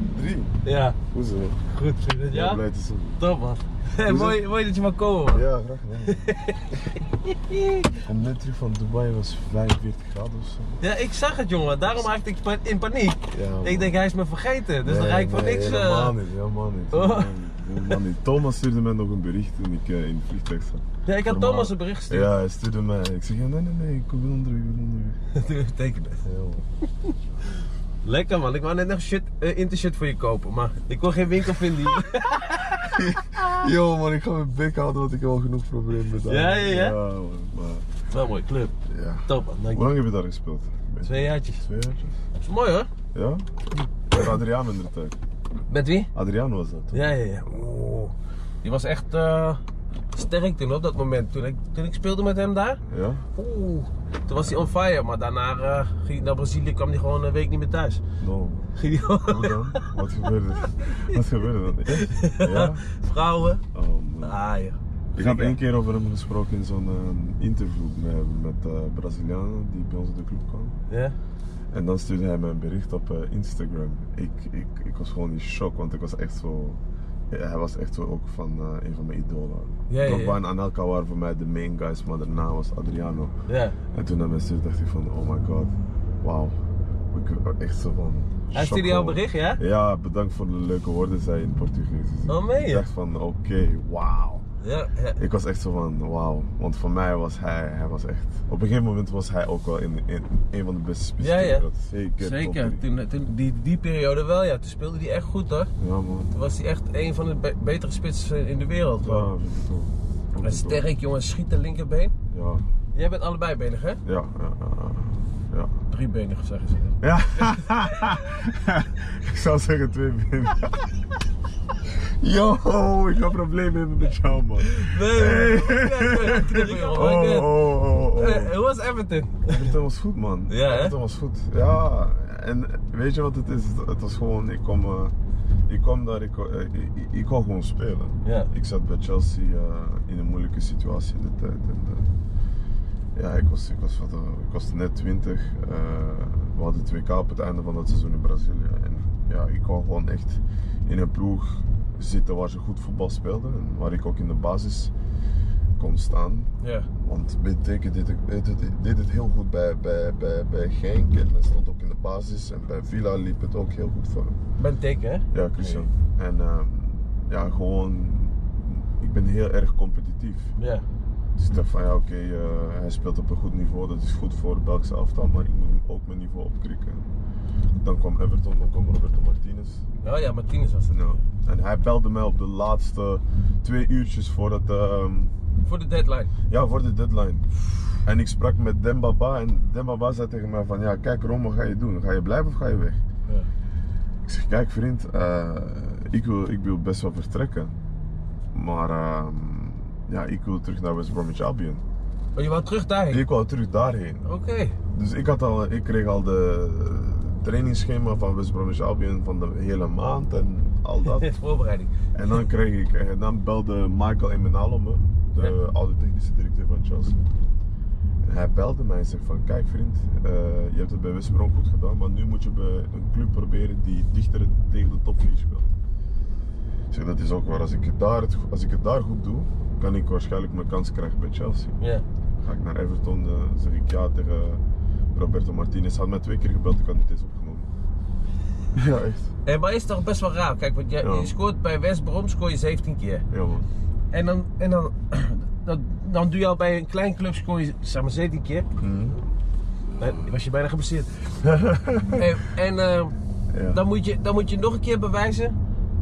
Drie. Ja, Hoezo? Ik goed vriend. het, ben Ja? blij te zien. Top man. Hey, Hoezo? mooi, mooi dat je mag komen. man. Ja, graag gedaan. Ik kom net terug van Dubai, was 45 graden of zo. Ja, ik zag het jongen, daarom raakte ik pa- in paniek. Ja, Oh, man. Ik denk, hij is me vergeten, dus dan Nee, ga ik voor nee, niks. eh, Helemaal niet, helemaal niet. Oh. helemaal niet, helemaal niet. Thomas stuurde mij nog een bericht toen ik eh, in het vliegtuig zat. Ja, ik had Normaal. Thomas een bericht gestuurd. Ja, hij stuurde mij. Ik zeg, ja, nee, nee, nee, ik wil onderweg, ik wil onderweg. Doe even tekenen. Ja, man. Lekker man, ik wou net nog shit, eh, intershirt voor je kopen, maar ik kon geen winkel vinden. hier. Yo man, ik ga mijn bek houden, want ik heb al genoeg problemen met haar. Ja, ja, ja. man, maar, Wel mooi, club. ja. Top man, dank Hoe je. lang heb je daar gespeeld? Beetje- Twee jaartjes. Twee jaartjes? Dat is mooi hoor. Ja? Met Adriaan in de tijd. Met wie? Adriaan was dat, toch? Ja, ja, ja. Oeh. Die was echt eh, sterk toen op dat moment. Toen ik, toen ik speelde met hem daar, Ja? oeh, toen was hij on fire. Maar daarna eh, ging hij naar Brazilië, kwam hij gewoon een week niet meer thuis. No. Ging hij gewoon- Hoe Nou, dan? Wat gebeurde er? Wat gebeurde er dan? Echt? Ja? Vrouwen. Oh, man. Ah ja. Ik had één keer over hem gesproken in zo'n eh, interview met, met eh, Brazilianen die bij ons in de club kwamen. Ja? En dan stuurde hij mij een bericht op eh, Instagram. Ik, ik, ik was gewoon in shock, want ik was echt zo. ja, hij was echt zo ook van eh, een van mijn idolen. Ja, ja, ja. Robban en Anelka waren voor mij de main guys, maar daarna was Adriano. Ja. En toen naar mij stuurde, dacht ik van, oh my god, wauw. Ik was echt zo van. Hij shock stuurde jou een gewoon. bericht, ja? Ja, bedankt voor de leuke woorden, zei hij in Portugees. Dus Oh, meen je? Ik dacht van, oké, wauw. Ja, ja. Ik was echt zo van, wauw. Want voor mij was hij, hij was echt... Op een gegeven moment was hij ook wel in, in een van de beste spitsen Ja, ter ja. wereld. Zeker. top Zeker, drie. toen, toen, die, die periode wel ja. Toen speelde hij echt goed hoor. Ja, man. Toen was hij echt een van de be- betere spitsen in de wereld. gewoon. Ja, vind ik ook. Vind En ik ook. sterk jongen, schiet de linkerbeen. Ja, Jij bent allebei benig hè? ja, ja. ja, ja. Driebenig zeggen ze. Ja. ik zou zeggen twee benen. Yo, ik ga problemen hebben met jou, Oh, man. Nee, Hey. Oh, nee. Eh, oh, oh, oh. Hoe was Everton? Everton was goed, man. Ja, hè? Everton was goed. Ja, en weet je wat het is? Het- Het was gewoon, ik kwam, eh, ik kwam daar, ik, eh, ik, ik- ik kon gewoon spelen. Ja. Ik zat bij Chelsea eh, in een moeilijke situatie in de tijd. En, eh, ja, ik was, ik, was wat, eh, ik was net 20. eh, we hadden 2K op het einde van dat seizoen in Brazilië. En ja, ik kon gewoon echt in een ploeg zitten waar ze goed voetbal speelden. En waar ik ook in de basis kon staan. Ja. Want Binteken deed, het- deed, het- deed het heel goed bij, bij, bij, bij Genk en hij stond ook in de basis. En bij Villa liep het ook heel goed voor hem. Ben teken hè? Ja, Christian. En ehm, ja, gewoon, ik ben heel erg competitief. Ja. Dus ik dacht van ja, oké, eh, hij speelt op een goed niveau, dat is goed voor het Belgische elftal, maar ik moet ook mijn niveau opkrikken. Dan kwam Everton, dan kwam Roberto Martinez. Oh ja, Martinez was dat. Ja. En hij belde mij op de laatste twee uurtjes voordat. ehm, Voor de deadline. ja, voor de deadline. En ik sprak met Dembaba en Dembaba zei tegen mij van ja, kijk Ron, wat ga je doen? Ga je blijven of ga je weg? Ja. Ik zeg, kijk vriend, eh, ik, wil, ik wil best wel vertrekken. Maar ehm, ja, ik wil terug naar West Bromwich Albion. Oh, je wou terug daarheen? Ik wou terug daarheen. Oké. Dus ik, had al, ik kreeg al de trainingsschema van West Bromwich Albion van de hele maand en al dat. Voorbereiding. En dan kreeg ik, en dan belde Michael Emenalo me, de Ja. oude technische directeur van Chelsea. En hij belde mij en zegt van, kijk vriend, eh, je hebt het bij West Brom goed gedaan, maar nu moet je bij een club proberen die dichter tegen de top 4 speelt. Ik zeg, dat is ook waar, als ik het daar, het go- als ik het daar goed doe, kan ik waarschijnlijk mijn kans krijgen bij Chelsea. Ja. Ga ik naar Everton, eh, zeg ik ja tegen Roberto Martinez. Hij had mij twee keer gebeld, ik had niet eens opgenomen. Ja, echt. Hey, maar is toch best wel raar. Kijk, want jij, Ja. je scoort bij West Brom scoor je 17 keer. Ja man. En dan, en dan, dat, dan doe je al bij een klein club scoor je zeg maar 17 keer. Mhm. Dan was je bijna geblesseerd. en en eh, Ja. dan, moet je, dan moet je nog een keer bewijzen.